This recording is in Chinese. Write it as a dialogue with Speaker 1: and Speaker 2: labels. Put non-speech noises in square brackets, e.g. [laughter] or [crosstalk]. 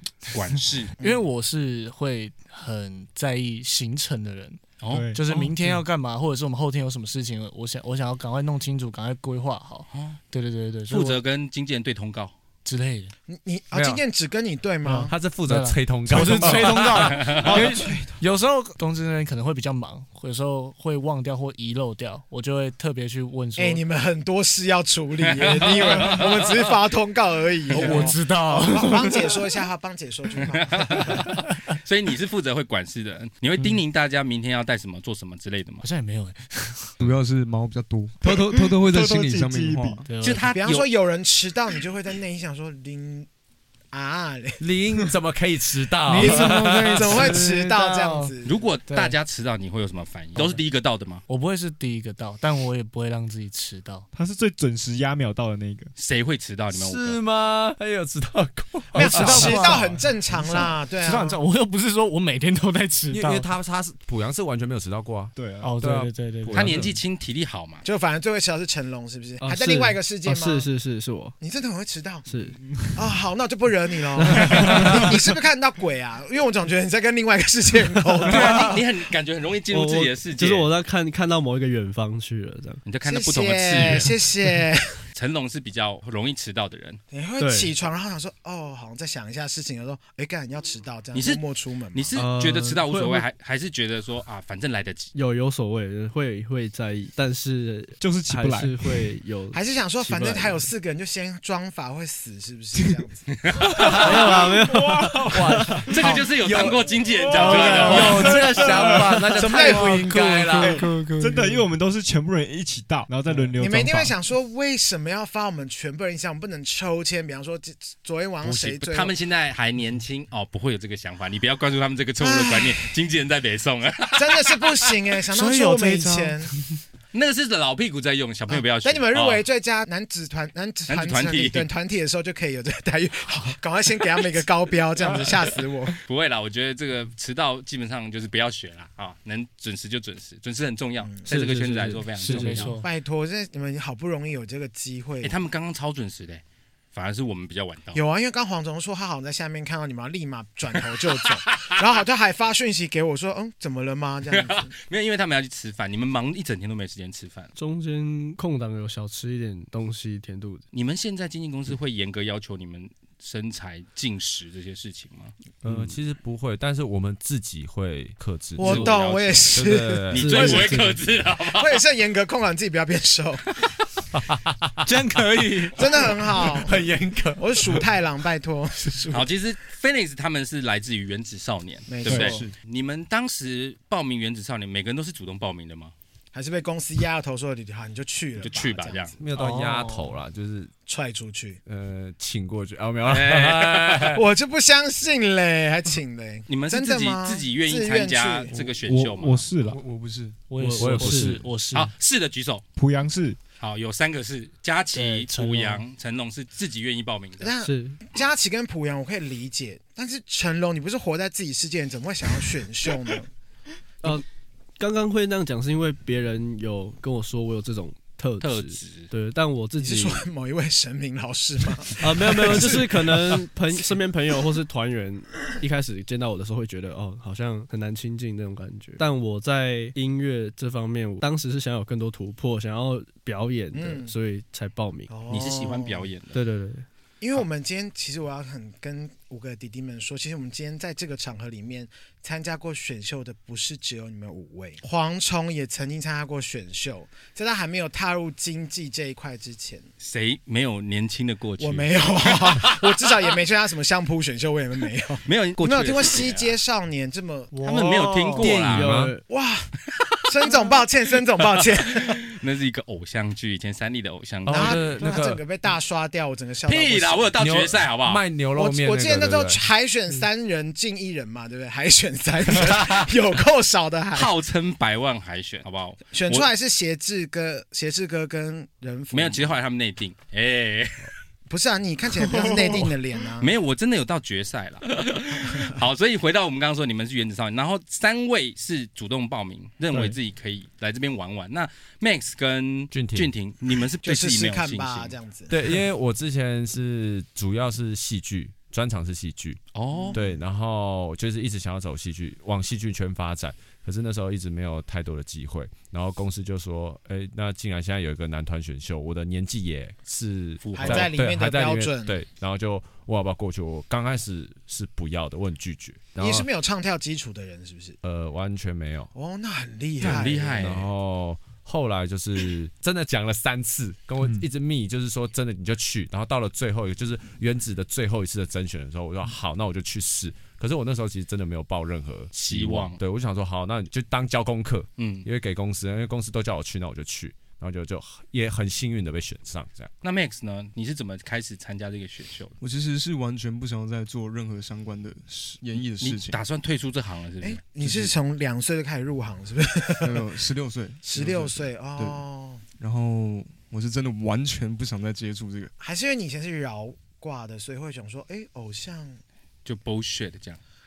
Speaker 1: 管事。
Speaker 2: 因为我是会很在意行程的人，
Speaker 1: 哦
Speaker 3: 对
Speaker 2: 就是明天要干嘛，或者是我们后天有什么事情，我想我想要赶快弄清楚，赶快规划好。
Speaker 1: 哦
Speaker 2: 对对对对，所以
Speaker 1: 负
Speaker 2: 我
Speaker 1: 责跟经纪人对通告，
Speaker 2: 之类的。
Speaker 4: 你你啊，
Speaker 5: 没有嗯
Speaker 4: 今天只跟你嗯对吗？
Speaker 5: 他是负责催通告，
Speaker 2: 我是吹通告的，因为有时候公司那边可能会比较忙，有时候会忘掉或遗漏掉，我就会特别去问说
Speaker 4: 哎、。你们很多事要处理耶，你以为我们只是发通告而已？
Speaker 2: 哦 [laughs] 我知道，
Speaker 4: [laughs] 帮帮姐说一下哈，帮姐说句话。
Speaker 1: 所以你是负责会管事的人，你会叮咛大家明天要带什么、做什么之类的吗
Speaker 2: 好？像也没有哎、
Speaker 6: 主要是毛比较多， [laughs] 偷偷偷偷会在心里上面
Speaker 3: 偷偷记记
Speaker 6: 画。
Speaker 2: 对，
Speaker 1: 就是他
Speaker 4: 比方说
Speaker 1: 有
Speaker 4: 有人迟到，你就会在内心想说零啊， [laughs] 你
Speaker 5: 林怎么可以
Speaker 4: [laughs]
Speaker 5: 迟到？啊
Speaker 4: 怎么会怎么会迟到这样子？
Speaker 1: 如果大家迟到，你会有什么反应？都是第一个到的吗？
Speaker 2: 我不会是第一个到，但我也不会让自己迟到。
Speaker 3: 他是最准时压秒到的那个。
Speaker 1: 谁会迟到？你们五个
Speaker 5: 是吗？他有迟到过，
Speaker 4: 没有迟
Speaker 2: 迟到
Speaker 4: 迟
Speaker 2: 过
Speaker 4: 到很正常啦，对
Speaker 2: 迟到
Speaker 4: 啊
Speaker 2: 你知。道，我又不是说我每天都在迟
Speaker 5: 因为因
Speaker 2: 到
Speaker 5: 为。他他是濮阳是完全没有迟到过啊。
Speaker 3: 对啊，
Speaker 2: 哦，对
Speaker 5: 对啊
Speaker 2: 对对对对，
Speaker 1: 他年纪轻，体力 [laughs] 好嘛？
Speaker 4: 就反正最会迟到是成龙，是不是？
Speaker 7: 哦
Speaker 4: 还在
Speaker 7: 是
Speaker 4: 另外一个世界
Speaker 7: 哦
Speaker 4: 吗？
Speaker 7: 是是是是我
Speaker 4: 你真的很会迟到
Speaker 7: 是
Speaker 4: 啊！好，那我就不惹
Speaker 1: [laughs]
Speaker 4: 你喽。你你是不是看到鬼啊？因为我总觉得你在跟另外一个世界沟通。
Speaker 1: [laughs] 对啊，你你很感觉很容易进入
Speaker 7: 我
Speaker 1: 自己的世界，
Speaker 7: 就是我在看看到某一个远方去了这样。
Speaker 1: 你在看到
Speaker 4: 谢
Speaker 1: 不同的次元
Speaker 4: 谢，。谢谢。
Speaker 1: [laughs] 成龙是比较容易迟到的人，
Speaker 4: 你会
Speaker 7: 对
Speaker 4: 起床，然后想说，哦，好像在想一下事情，然后说，哎，干，你要迟到，这样
Speaker 1: 你是
Speaker 4: 默默出门吗。
Speaker 1: 你是
Speaker 7: 呃
Speaker 1: 觉得迟到无所谓，
Speaker 7: 会
Speaker 1: 还还是觉得说啊，反正来得及。
Speaker 7: 有有所谓，会会在意，但是
Speaker 3: 就是起
Speaker 7: 还
Speaker 3: 不来。
Speaker 7: 是会有
Speaker 4: 还是想说，
Speaker 7: 奇怪
Speaker 4: 反正还有四个人，就先装法会死，是不
Speaker 1: [laughs]
Speaker 4: 是这样子？
Speaker 7: 没有啦，没有
Speaker 1: 这个就是有当过经纪人讲出来的话。
Speaker 5: 哦有这个想法，那就
Speaker 4: 什么
Speaker 5: 太
Speaker 4: 也不应该啦
Speaker 5: 了。
Speaker 3: 真的，因为我们都是全部人一起到，然后再轮流。
Speaker 4: 你们一
Speaker 1: 啊
Speaker 4: 定会，想说，为什么要发我们全部人想？我们不能抽签，比方说这昨天晚上
Speaker 1: 不
Speaker 4: 谁
Speaker 1: 行，
Speaker 4: 最
Speaker 1: 他们现在还年轻哦，不会有这个想法。你不要灌输他们这个错误的观 [laughs] 念。经纪人在北 [laughs] 宋啊，
Speaker 4: 真的是不行哎、想到
Speaker 2: 所以
Speaker 4: 说
Speaker 2: 有
Speaker 4: 我们
Speaker 2: 这
Speaker 4: 以
Speaker 2: 一招
Speaker 4: 前
Speaker 1: 那个是老屁股在用， [laughs] 小朋友不要学。
Speaker 4: 等你们入围
Speaker 1: 哦
Speaker 4: 最佳男子团、男子
Speaker 1: 男
Speaker 4: 团
Speaker 1: 子团体
Speaker 4: 对团体的时候，就可以有这个 [laughs] 待遇。好，赶快先给他们一个高标，这样子吓
Speaker 1: [laughs]
Speaker 4: 死我。
Speaker 1: 不会啦，我觉得这个迟到基本上就是不要学啦啊，能准时就准时，准时很重要，在这个圈子来说非常
Speaker 7: 是
Speaker 1: 重
Speaker 2: 是
Speaker 1: 要。
Speaker 2: 没错，
Speaker 4: 拜托，这你们好不容易有这个机会
Speaker 1: 哎，。他们刚刚超准时的，反而是我们比较晚到。
Speaker 4: 有啊，因为刚黄总说他好像在下面看到你们，立马转头就
Speaker 1: [laughs]
Speaker 4: 走，然后好像还发讯息给我说，嗯，怎么了吗？这
Speaker 1: [laughs]
Speaker 4: 样子，
Speaker 1: 没有，因为他们要去吃饭，你们忙一整天都没时间吃饭。
Speaker 7: 中间空档有小吃一点东西填肚子，
Speaker 1: 你们现在经纪公司会严格要求你们身材、进食这些事情吗？
Speaker 5: 呃，其实不会，但是我们自己会克制。
Speaker 4: 我
Speaker 1: 自我了
Speaker 4: 懂，
Speaker 1: 解
Speaker 4: 我也
Speaker 5: 对
Speaker 4: 是，
Speaker 5: 对
Speaker 1: 你
Speaker 5: 对，
Speaker 1: 最不会克制啊了，好不好？
Speaker 4: [laughs] 我也是很严格控管自己，不要变瘦， [laughs]
Speaker 2: 这样可
Speaker 3: [laughs]
Speaker 2: 以。
Speaker 4: 真的很好。
Speaker 5: 很严格。
Speaker 4: 我是鼠太郎，拜托。
Speaker 1: 好，其实 Phoenix 他们是来自于原子少年，
Speaker 4: 没
Speaker 1: 对不对
Speaker 4: 错是？
Speaker 1: 你们当时报名原子少年，每个人都是主动报名的吗？
Speaker 4: 还是被公司压到头说你好，你就去了，
Speaker 1: 就去
Speaker 4: [laughs]
Speaker 1: 吧，
Speaker 4: 这
Speaker 1: 这样
Speaker 4: 子。
Speaker 5: 没有到压头啦，就是
Speaker 4: 踹出去，
Speaker 5: 呃，请过去啊，没有啦。
Speaker 1: [laughs] 哎
Speaker 4: 我就不相信嘞，还请嘞。
Speaker 1: [laughs] 你们是
Speaker 4: 真
Speaker 1: 自
Speaker 4: 的
Speaker 1: 己
Speaker 4: 吗
Speaker 1: 自己愿意参加
Speaker 4: 自愿
Speaker 1: 这个选秀
Speaker 3: 我
Speaker 1: 吗？
Speaker 3: 我是了
Speaker 6: 我，我不是，
Speaker 2: 我也是，
Speaker 5: 我也
Speaker 2: 我
Speaker 5: 不是
Speaker 2: 是，我是。
Speaker 1: 好，是的，举手。
Speaker 3: 濮阳是
Speaker 1: 好，有三个是佳琪、
Speaker 2: 对成
Speaker 1: 濮
Speaker 2: 龙
Speaker 1: 阳、成龙是自己愿意报名的。
Speaker 4: 那
Speaker 7: 是
Speaker 4: 佳琪跟濮阳我可以理解，但是成龙，你不是活在自己世界，你怎么会想要选秀
Speaker 1: [laughs]
Speaker 4: 呢？
Speaker 7: 刚刚会那样讲，是因为别人有跟我说我有这种特
Speaker 1: 特
Speaker 7: 质。
Speaker 1: 质
Speaker 7: 对，但我自
Speaker 4: 你是
Speaker 7: 己
Speaker 4: 说某一位神明老师
Speaker 1: [laughs]
Speaker 4: 吗？
Speaker 7: [laughs] 啊、没有没有，就是可 [laughs] 能朋身边朋友或是团员一开始见到我的时候会觉得哦，好像很难亲近那种感觉。但我在音乐这方面，我当时是想有更多突破，想要表演的，
Speaker 4: 嗯
Speaker 7: 所以才报名。
Speaker 4: 哦
Speaker 1: 你是喜欢表演的，
Speaker 7: 哦对对对，
Speaker 4: 因为我们今天其实我要很跟五个弟弟们说，其实我们今天在这个场合里面参加过选秀的，不是只有你们五位。蝗虫也曾经参加过选秀，在他还没有踏入经济这一块之前，
Speaker 1: 谁没有年轻的过去？
Speaker 4: 我没有啊，我至少也没参加什么相扑选秀，我也没有。
Speaker 1: 没有过
Speaker 4: 我
Speaker 1: 去
Speaker 4: 没
Speaker 1: 的
Speaker 4: 有听过《
Speaker 1: 事情
Speaker 4: 西
Speaker 1: 啊
Speaker 4: 街少年》这么
Speaker 1: 他们没有听过啦
Speaker 5: 有吗
Speaker 4: 哇，孙总抱歉，孙总抱
Speaker 5: [laughs]
Speaker 4: 歉，
Speaker 1: 那是一个偶像剧，以前三立的偶像剧。
Speaker 5: 哦
Speaker 4: 然后
Speaker 5: 就是那
Speaker 4: 他
Speaker 5: 个
Speaker 4: 整个被大刷掉，我整个笑到不
Speaker 1: 屁
Speaker 4: 行
Speaker 1: 啦，我有到决赛，好不好？
Speaker 5: 卖牛肉
Speaker 4: 我
Speaker 5: 面、那个
Speaker 4: 我记得那时候
Speaker 5: 对不对嗯
Speaker 4: 海选三人进一人嘛，对不对？海选三人 [laughs] 有够少的海，
Speaker 1: 号称百万海选，好不好？
Speaker 4: 选出来是协志哥、协志哥跟人福。
Speaker 1: 没有，其实后来他们内定，哎、
Speaker 4: 不是啊，你看起来不像是内定的脸
Speaker 1: [laughs]
Speaker 4: 啊。
Speaker 1: 没有，我真的有到决赛了。 [laughs] 好，所以回到我们刚刚说，你们是原子少年，然后三位是主动报名，认为自己可以来这边玩玩。那 Max 跟
Speaker 5: 俊廷
Speaker 1: 俊廷，你们是
Speaker 4: 就
Speaker 1: 对自
Speaker 4: 试
Speaker 1: 己没
Speaker 4: 试
Speaker 1: 有信
Speaker 4: 看
Speaker 1: 心
Speaker 4: 吧，这样子。
Speaker 5: 对，因为我之前是主要是戏剧，专长是戏剧，
Speaker 1: 哦。
Speaker 5: 对，然后就是一直想要走戏剧，往戏剧圈发展，可是那时候一直没有太多的机会，然后公司就说，哎，那竟然现在有一个男团选秀，我的年纪也是
Speaker 1: 符合
Speaker 5: 在
Speaker 1: 还在
Speaker 4: 里面
Speaker 5: 对
Speaker 4: 的
Speaker 5: 还在里面
Speaker 4: 标准
Speaker 5: 对，然后就我要不要过去？我刚开始是不要的，我很拒绝，然
Speaker 4: 你是
Speaker 5: 后
Speaker 4: 没有唱跳基础的人，是不是？
Speaker 5: 呃完全没有，
Speaker 4: 哦，那很厉
Speaker 1: 那
Speaker 4: 害，
Speaker 1: 很厉害
Speaker 5: 然后后来就是真的讲了三次，跟我一直密，就是说真的你就去。然后到了最后一个，就是原子的最后一次的甄选的时候，我说好，那我就去试。可是我那时候其实真的没有抱任何希
Speaker 1: 希望
Speaker 5: 望，对我就想说好，那你就当交功课，
Speaker 1: 嗯，
Speaker 5: 因为给公司，因为公司都叫我去，那我就去。然后就就也很幸运的被选上，这样
Speaker 1: 那 Max 呢？你是怎么开始参加这个选秀的？
Speaker 6: 我其实是完全不想要再做任何相关的事演艺的
Speaker 1: 你
Speaker 6: 事情。
Speaker 1: 打算退出这行了，是不
Speaker 4: 哎
Speaker 1: 是？，
Speaker 4: 你是从两岁就开始入行，是不是？
Speaker 6: 没有，十六 [laughs] 岁，
Speaker 4: 十六。岁哦，
Speaker 6: 然后我是真的完全不想再接触这 [laughs] 个。
Speaker 4: 还是因为你以前是饶挂的，所以会想说，哎，偶像
Speaker 1: 就 bullshit 这样。